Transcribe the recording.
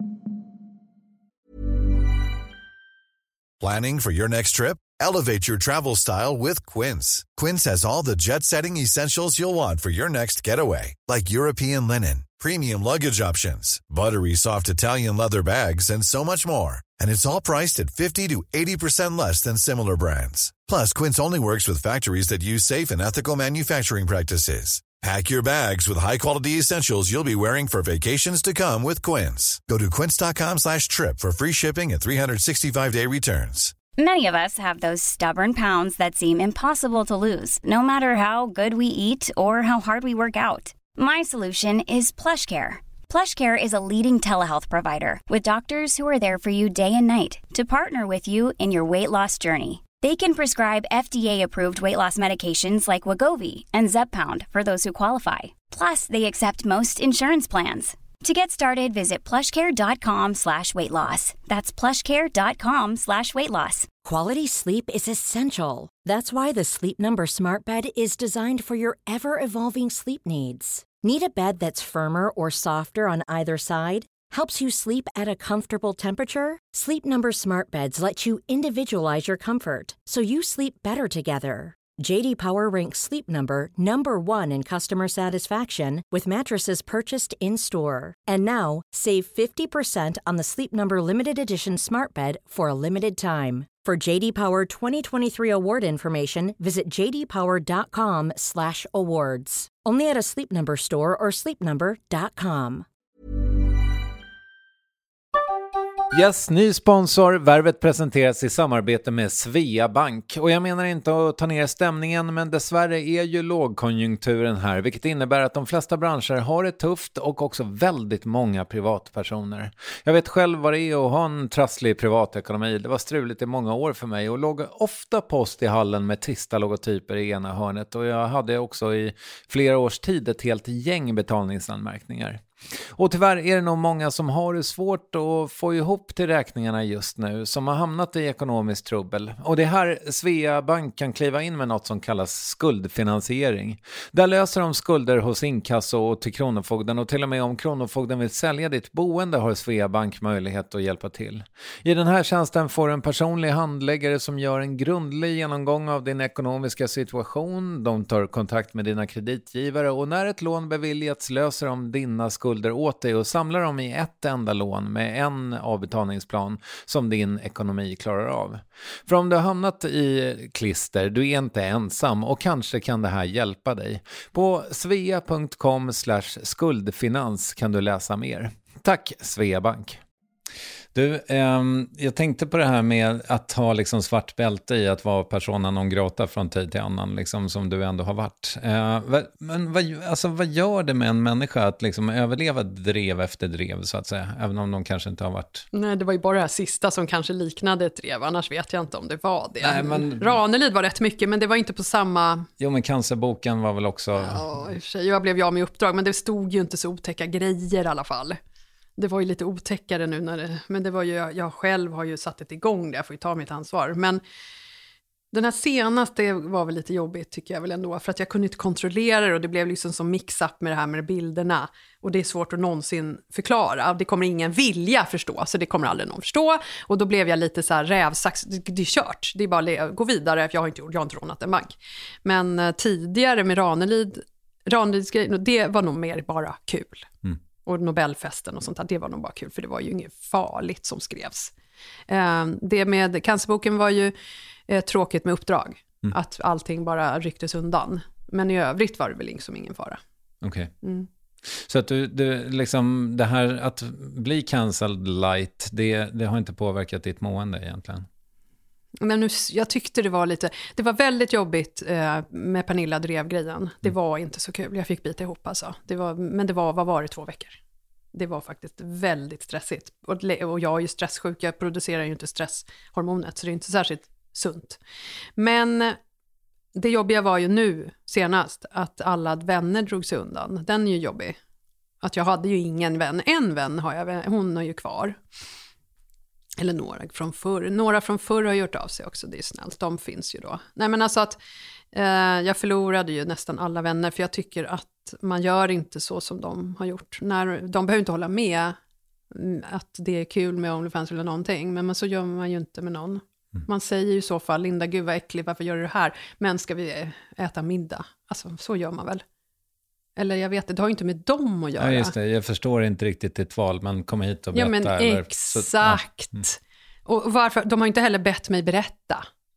Planning for your next trip? Elevate your travel style with Quince. Quince has all the jet setting essentials you'll want for your next getaway, like European linen, premium luggage options, buttery soft Italian leather bags, and so much more. And it's all priced at 50 to 80% less than similar brands. Plus, Quince only works with factories that use safe and ethical manufacturing practices. Pack your bags with high-quality essentials you'll be wearing for vacations to come with Quince. Go to quince.com slash trip for free shipping and 365-day returns. Many of us have those stubborn pounds that seem impossible to lose, no matter how good we eat or how hard we work out. My solution is PlushCare. PlushCare is a leading telehealth provider with doctors who are there for you day and night to partner with you in your weight loss journey. They can prescribe FDA-approved weight loss medications like Wagovi and Zepbound for those who qualify. Plus, they accept most insurance plans. To get started, visit plushcare.com slash weight loss. That's plushcare.com slash weight loss. Quality sleep is essential. That's why the Sleep Number Smart Bed is designed for your ever evolving sleep needs. Need a bed that's firmer or softer on either side? Helps you sleep at a comfortable temperature? Sleep Number Smart Beds let you individualize your comfort so you sleep better together. JD Power ranks Sleep Number number 1 in customer satisfaction with mattresses purchased in-store. And now, save 50% on the Sleep Number limited edition Smart Bed for a limited time. For JD Power 2023 award information, visit jdpower.com/awards. Only at a Sleep Number store or sleepnumber.com. Yes, ny sponsor. Värvet presenteras i samarbete med Svea Bank. Och jag menar inte att ta ner stämningen, men dessvärre är ju lågkonjunkturen här, vilket innebär att de flesta branscher har det tufft och också väldigt många privatpersoner. Jag vet själv vad det är att ha en trasslig privatekonomi. Det var struligt i många år för mig och låg ofta post i hallen med trista logotyper i ena hörnet och jag hade också i flera års tid ett helt gäng betalningsanmärkningar. Och tyvärr är det nog många som har det svårt att få ihop till räkningarna just nu, som har hamnat i ekonomiskt trubbel. Och det är här Svea Bank kan kliva in med något som kallas skuldfinansiering. Där löser de skulder hos inkasso och till Kronofogden och till och med om Kronofogden vill sälja ditt boende har Svea Bank möjlighet att hjälpa till. I den här tjänsten får du en personlig handläggare som gör en grundlig genomgång av din ekonomiska situation, de tar kontakt med dina kreditgivare och när ett lån beviljats löser de dina skulder skulder åt dig och samla dem i ett enda lån med en avbetalningsplan som din ekonomi klarar av. För om du har hamnat i klister, du är inte ensam och kanske kan det här hjälpa dig. På svea.com skuldfinans kan du läsa mer. Tack Sveabank! Du, eh, jag tänkte på det här med att ha liksom svart bälte i att vara persona non grata från tid till annan, liksom, som du ändå har varit. Eh, men vad, alltså, vad gör det med en människa att liksom överleva drev efter drev, så att säga, även om de kanske inte har varit... Nej, det var ju bara det här sista som kanske liknade ett drev, annars vet jag inte om det var det. Nej, men... Ranelid var rätt mycket, men det var inte på samma... Jo, men cancerboken var väl också... Ja, i och för sig, jag blev jag med uppdrag, men det stod ju inte så otäcka grejer i alla fall det var ju lite otäckare nu, när det, men det var ju, jag själv har ju satt det igång det, jag får ju ta mitt ansvar. Men den här senaste var väl lite jobbigt tycker jag väl ändå, för att jag kunde inte kontrollera det och det blev liksom som mix-up med det här med bilderna. Och det är svårt att någonsin förklara, det kommer ingen vilja förstå, så det kommer aldrig någon förstå. Och då blev jag lite så här rävsax, det, det är kört, det är bara att gå vidare, för jag har inte, jag har inte rånat en bank. Men eh, tidigare med Ranelid, Ranelids grej, det var nog mer bara kul. Mm och Nobelfesten och sånt där, det var nog bara kul, för det var ju inget farligt som skrevs. Eh, det med cancerboken var ju eh, tråkigt med uppdrag, mm. att allting bara rycktes undan. Men i övrigt var det väl liksom ingen fara. Okej. Okay. Mm. Så att du, du, liksom, det här att bli cancelled light, det, det har inte påverkat ditt mående egentligen? Men nu, jag tyckte det var lite, det var väldigt jobbigt eh, med Pernilla Drev-grejen. Det mm. var inte så kul, jag fick bita ihop alltså. Det var, men det var, vad var det, två veckor? Det var faktiskt väldigt stressigt. Och, och jag är ju stresssjuk, jag producerar ju inte stresshormonet, så det är inte särskilt sunt. Men det jobbiga var ju nu senast, att alla vänner drog sig undan. Den är ju jobbig. Att jag hade ju ingen vän. En vän har jag, hon är ju kvar. Eller några från förr. Några från förr har gjort av sig också, det är snällt. De finns ju då. Nej men alltså att eh, jag förlorade ju nästan alla vänner, för jag tycker att man gör inte så som de har gjort. När, de behöver inte hålla med mm, att det är kul med Onlyfans eller någonting, men så gör man ju inte med någon. Mm. Man säger ju i så fall, Linda, gud vad äckligt, varför gör du det här? Men ska vi äta middag? Alltså, så gör man väl? Eller jag vet, det har ju inte med dem att göra. Ja, just det. Jag förstår inte riktigt ditt val, men kom hit och berätta. Ja, men eller, exakt. Så, ja. mm. Och varför? De har inte heller bett mig berätta.